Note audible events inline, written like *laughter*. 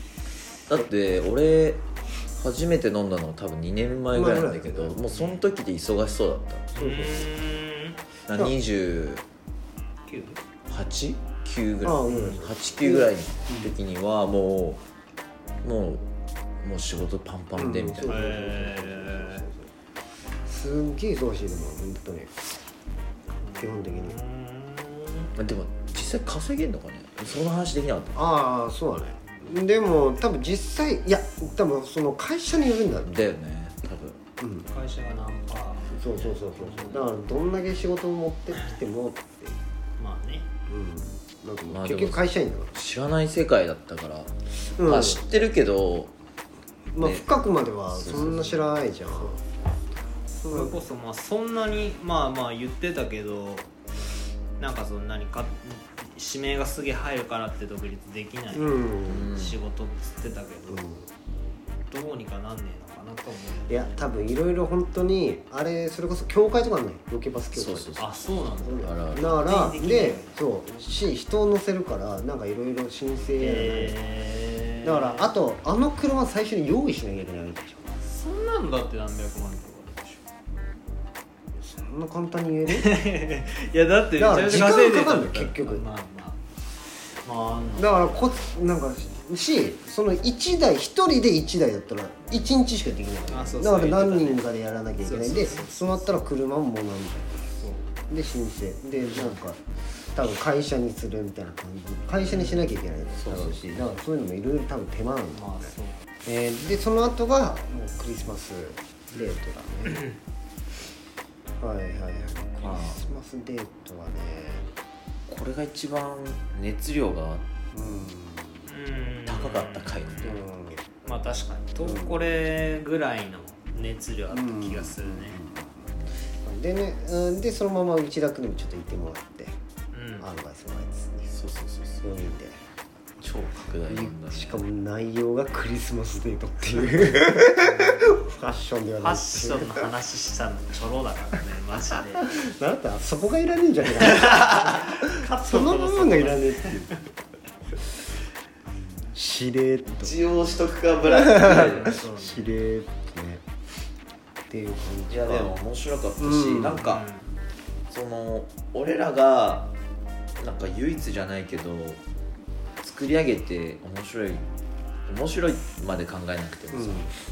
だって俺初めて飲んだの多分2年前ぐらいなんだけどもうその時で忙しそうだったうーんなそう289キューぐらいあうん89ぐらいの時にはもうもうもう仕事パンパンでみたいな、うんえすっげえ忙しいでも本当に基本的にーうーんでも実際稼げんのかねその話できなかったああそうだねでも多分実際いや多分その会社によるんだろうねだよね多分うん会社がナンパそうそうそうそうそうだからどんだけ仕事を持ってきてもってまあねうんなんかもまうあ結で局も会社員だか知らない世界だったから、ら、うんまあ知ってるけどまあね深くまではそんな知らないじゃんそれこそまあそんなにまあまあ言ってたけどなんかそんなにか指名がすげえ入るからって独立できないうん、うん仕事っつってたけど、どうにかなんねえのかなと思ういや多分いろいろ本当にあれそれこそ教会とかあんのよロケバス協会とかそうそうあそうなんだうんだあらあらか全然でらきないでそうし人を乗せるからなんかいろいろ申請やらないえー、だからあとあの車最初に用意しなきゃいけないわけでしょそんなんだって何百万とかでしそんな簡単に言え *laughs* るょいやだってめちだゃからめちゃ稼いでたん時間かかるの結局まあまあまああんのだからこなんかしその1台1人で1台だったら1日しかできないあそうだそうから何人かでやらなきゃいけないそうそうでそうそうなったら車ももらうみたいなで申請でなんか多分会社にするみたいな感じ会社にしなきゃいけないだろうしだからそういうのもいろいろ多分手間なんだまあそうえーでその後がもうクリスマスデートだね *clears throat* はいはいはいクリスマスデートはねこれが一番熱量がううんん高かった回なんだようんまあ確かにとこれぐらいの熱量あった気がするねでねうんでそのまま内田君にもちょっと行ってもらって、うん、アドバイスもらいつそうそうそうつそうに4人で、超拡大なんだねしかも内容がクリスマスデートっていうファッションではファッないションの話したのちょろだからねマ *laughs* ジであなたそこがいらねえんじゃねえかその部分がいらねえっていうしれーっと一応しとくかブラックそうしれーっとねっていう感いじやでも面白かったし、うんなんか、その俺らがなんか唯一じゃないけど作り上げて面白い面白いまで考えなくてもうんさ、うん